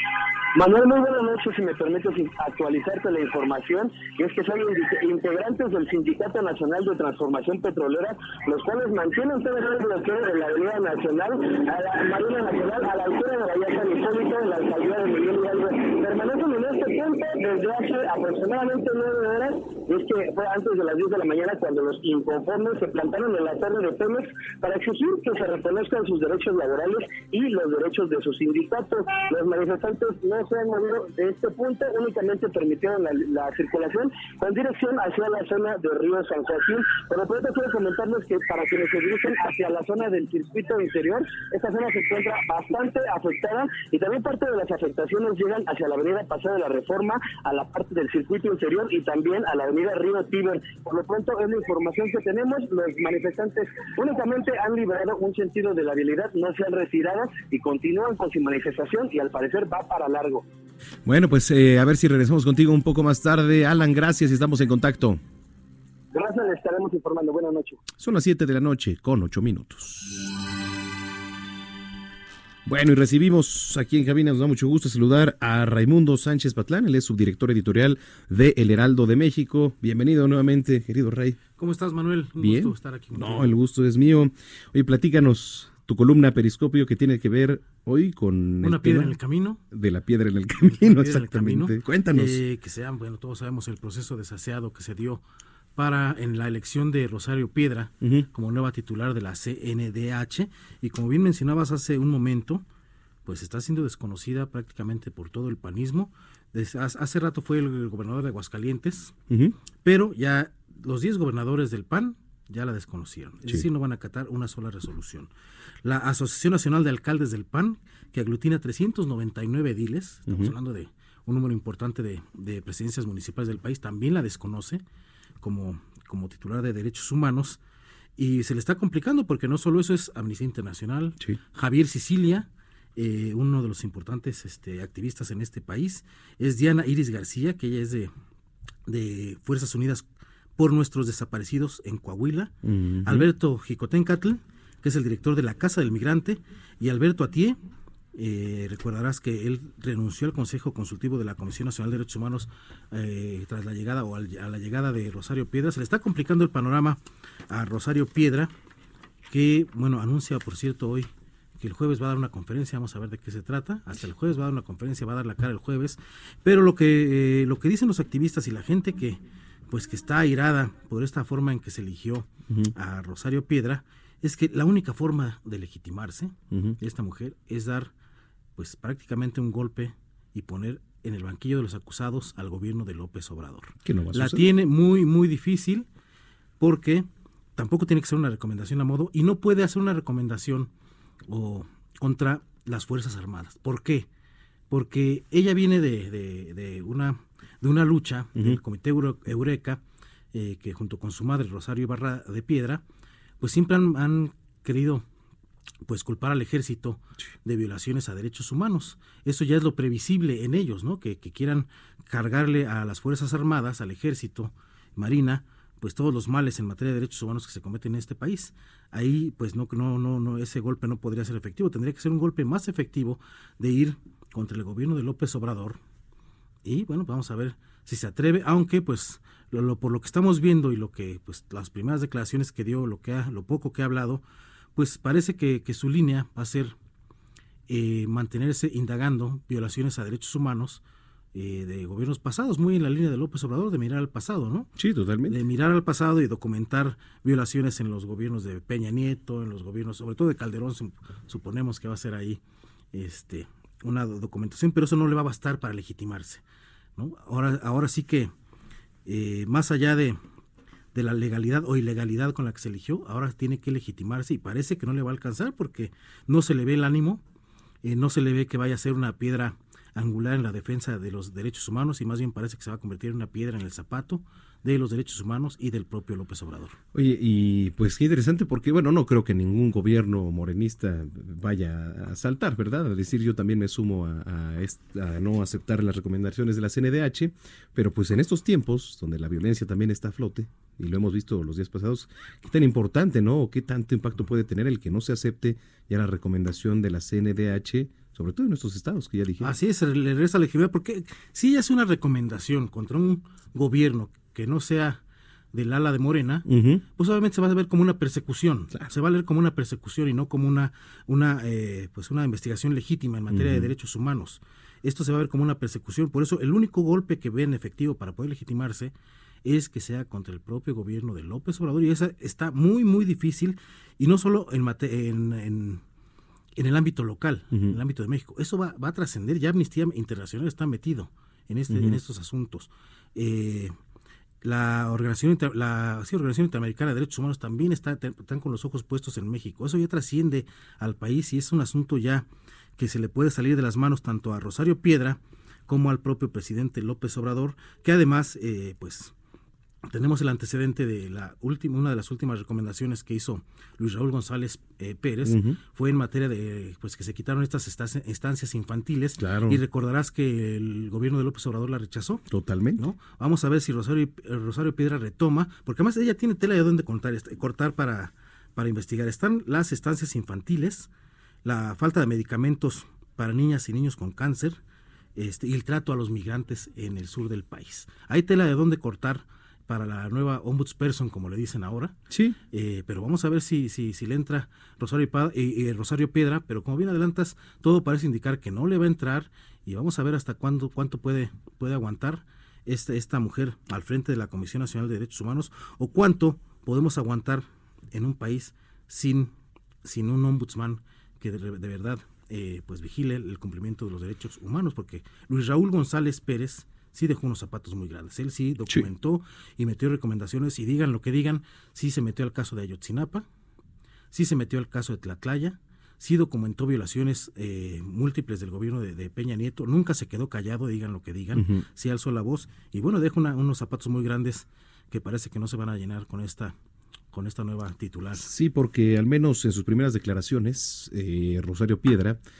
Manuel, muy buenas noches. Si me permites actualizarte la información, y es que son integrantes del Sindicato Nacional de Transformación Petrolera, los cuales mantienen todavía el bloqueo de la Avenida Nacional, a la Marina Nacional, a la altura de la Vía San Hipólito, en la alcaldía de Miguel Hidalgo. Permanecen en este punto desde hace aproximadamente nueve horas, es que fue antes de las 10 de la mañana cuando los inconformes se plantaron en la torre de Pemex para exigir que se reconozcan sus derechos laborales y los derechos de sus sindicatos. Los manifestantes no se han movido de este punto, únicamente permitieron la, la circulación con dirección hacia la zona de Río San Joaquín. Por lo pronto quiero comentarles que para quienes se dirigen hacia la zona del circuito interior, esta zona se encuentra bastante afectada y también parte de las afectaciones llegan hacia la avenida Paseo de la Reforma, a la parte del circuito interior y también a la avenida Río Tíber. Por lo pronto es la información que tenemos. Los manifestantes únicamente han liberado un sentido de la habilidad, no se han retirado y continúan con su manifestación y al parecer va para largo. Bueno, pues eh, a ver si regresamos contigo un poco más tarde. Alan, gracias y estamos en contacto. Gracias, les estaremos informando. Buenas noches. Son las 7 de la noche con 8 minutos. Bueno, y recibimos aquí en cabina, nos da mucho gusto saludar a Raimundo Sánchez Patlán, él es subdirector editorial de El Heraldo de México. Bienvenido nuevamente, querido Ray. ¿Cómo estás, Manuel? Un Bien. gusto estar aquí. contigo. No, el gusto es mío. Oye, platícanos tu columna Periscopio que tiene que ver hoy con Una el piedra en el camino. De la piedra en el camino, el exactamente. camino. Cuéntanos. Eh, que sean, bueno, todos sabemos el proceso desaseado que se dio para en la elección de Rosario Piedra como nueva titular de la CNDH y como bien mencionabas hace un momento, pues está siendo desconocida prácticamente por todo el panismo. Hace rato fue el gobernador de Aguascalientes, pero ya los 10 gobernadores del PAN ya la desconocieron. Es Sí. decir, no van a acatar una sola resolución. La Asociación Nacional de Alcaldes del PAN, que aglutina 399 ediles, estamos hablando de un número importante de, de presidencias municipales del país, también la desconoce como, como titular de derechos humanos. Y se le está complicando porque no solo eso es Amnistía Internacional, Javier Sicilia, eh, uno de los importantes este, activistas en este país, es Diana Iris García, que ella es de, de Fuerzas Unidas por nuestros desaparecidos en Coahuila. Alberto Jicotencatl, que es el director de la Casa del Migrante, y Alberto Atié, eh, recordarás que él renunció al Consejo Consultivo de la Comisión Nacional de Derechos Humanos eh, tras la llegada o al- a la llegada de Rosario Piedra. Se le está complicando el panorama a Rosario Piedra que, bueno, anuncia, por cierto, hoy que el jueves va a dar una conferencia, vamos a ver de qué se trata, hasta el jueves va a dar una conferencia, va a dar la cara el jueves, pero lo que, eh, lo que dicen los activistas y la gente que, pues que está airada por esta forma en que se eligió a Rosario Piedra, es que la única forma de legitimarse de esta mujer es dar, pues prácticamente un golpe y poner en el banquillo de los acusados al gobierno de López Obrador. la tiene muy, muy difícil porque tampoco tiene que ser una recomendación a modo y no puede hacer una recomendación o contra las Fuerzas Armadas. ¿Por qué? Porque ella viene de, de, una, de una lucha del Comité Eureka, eh, que junto con su madre, Rosario Barra de Piedra, pues siempre han, querido pues culpar al ejército de violaciones a derechos humanos. Eso ya es lo previsible en ellos, ¿no? Que, que quieran cargarle a las Fuerzas Armadas, al ejército, Marina, pues todos los males en materia de derechos humanos que se cometen en este país. Ahí pues no no no no ese golpe no podría ser efectivo, tendría que ser un golpe más efectivo de ir contra el gobierno de López Obrador. Y bueno, vamos a ver si se atreve, aunque pues lo, por lo que estamos viendo y lo que pues las primeras declaraciones que dio, lo que ha, lo poco que ha hablado, pues parece que, que su línea va a ser eh, mantenerse indagando violaciones a derechos humanos eh, de gobiernos pasados, muy en la línea de López Obrador, de mirar al pasado, ¿no? Sí, totalmente. De mirar al pasado y documentar violaciones en los gobiernos de Peña Nieto, en los gobiernos, sobre todo de Calderón, suponemos que va a ser ahí este, una documentación, pero eso no le va a bastar para legitimarse, ¿no? Ahora, ahora sí que, eh, más allá de, de la legalidad o ilegalidad con la que se eligió, ahora tiene que legitimarse y parece que no le va a alcanzar porque no se le ve el ánimo, eh, no se le ve que vaya a ser una piedra angular en la defensa de los derechos humanos y más bien parece que se va a convertir en una piedra en el zapato de los derechos humanos y del propio López Obrador. Oye, y pues qué interesante porque, bueno, no creo que ningún gobierno morenista vaya a saltar, ¿verdad? A decir yo también me sumo a, a, no aceptar las recomendaciones de la CNDH, pero pues en estos tiempos, donde la violencia también está a flote, y lo hemos visto los días pasados, qué tan importante, ¿no? O qué tanto impacto puede tener el que no se acepte ya la recomendación de la CNDH sobre todo en nuestros estados que ya dije. Así es, le resta legitimidad, porque si es una recomendación contra un gobierno que no sea del ala de Morena, pues obviamente se va a ver como una persecución, se va a leer como una persecución y no como una, una, eh, pues una investigación legítima en materia de derechos humanos. Esto se va a ver como una persecución, por eso el único golpe que ven efectivo para poder legitimarse es que sea contra el propio gobierno de López Obrador. Y esa está muy, muy difícil y no solo en, en, en en el ámbito local, en el ámbito de México. Eso va, va a trascender, ya Amnistía Internacional está metido en, este, en estos asuntos. Eh, la Organización, la Organización Interamericana de Derechos Humanos también está, están con los ojos puestos en México. Eso ya trasciende al país y es un asunto ya que se le puede salir de las manos tanto a Rosario Piedra como al propio presidente López Obrador, que además, eh, pues, tenemos el antecedente de la última, una de las últimas recomendaciones que hizo Luis Raúl González eh, Pérez fue en materia de pues que se quitaron estas estancias infantiles y recordarás que el gobierno de López Obrador la rechazó. Totalmente. ¿no? Vamos a ver si Rosario, Rosario Piedra retoma, porque además ella tiene tela de dónde cortar, este, cortar para, para investigar. Están las estancias infantiles, la falta de medicamentos para niñas y niños con cáncer este, y el trato a los migrantes en el sur del país. Hay tela de dónde cortar para la nueva ombudsperson, como le dicen ahora. Sí. Eh, pero vamos a ver si, si, si le entra Rosario, y, Rosario Piedra, pero como bien adelantas, todo parece indicar que no le va a entrar y vamos a ver hasta cuándo, cuánto puede, puede aguantar esta, esta mujer al frente de la Comisión Nacional de Derechos Humanos o cuánto podemos aguantar en un país sin, sin un ombudsman que de, verdad eh, pues vigile el cumplimiento de los derechos humanos, porque Luis Raúl González Pérez, sí dejó unos zapatos muy grandes. Él sí documentó y metió recomendaciones y digan lo que digan, sí se metió al caso de Ayotzinapa, sí se metió al caso de Tlatlaya, sí documentó violaciones eh, múltiples del gobierno de, Peña Nieto, nunca se quedó callado, digan lo que digan, sí alzó la voz y bueno, dejó unos zapatos muy grandes que parece que no se van a llenar con esta con esta nueva titular. Sí, porque al menos en sus primeras declaraciones, eh, Rosario Piedra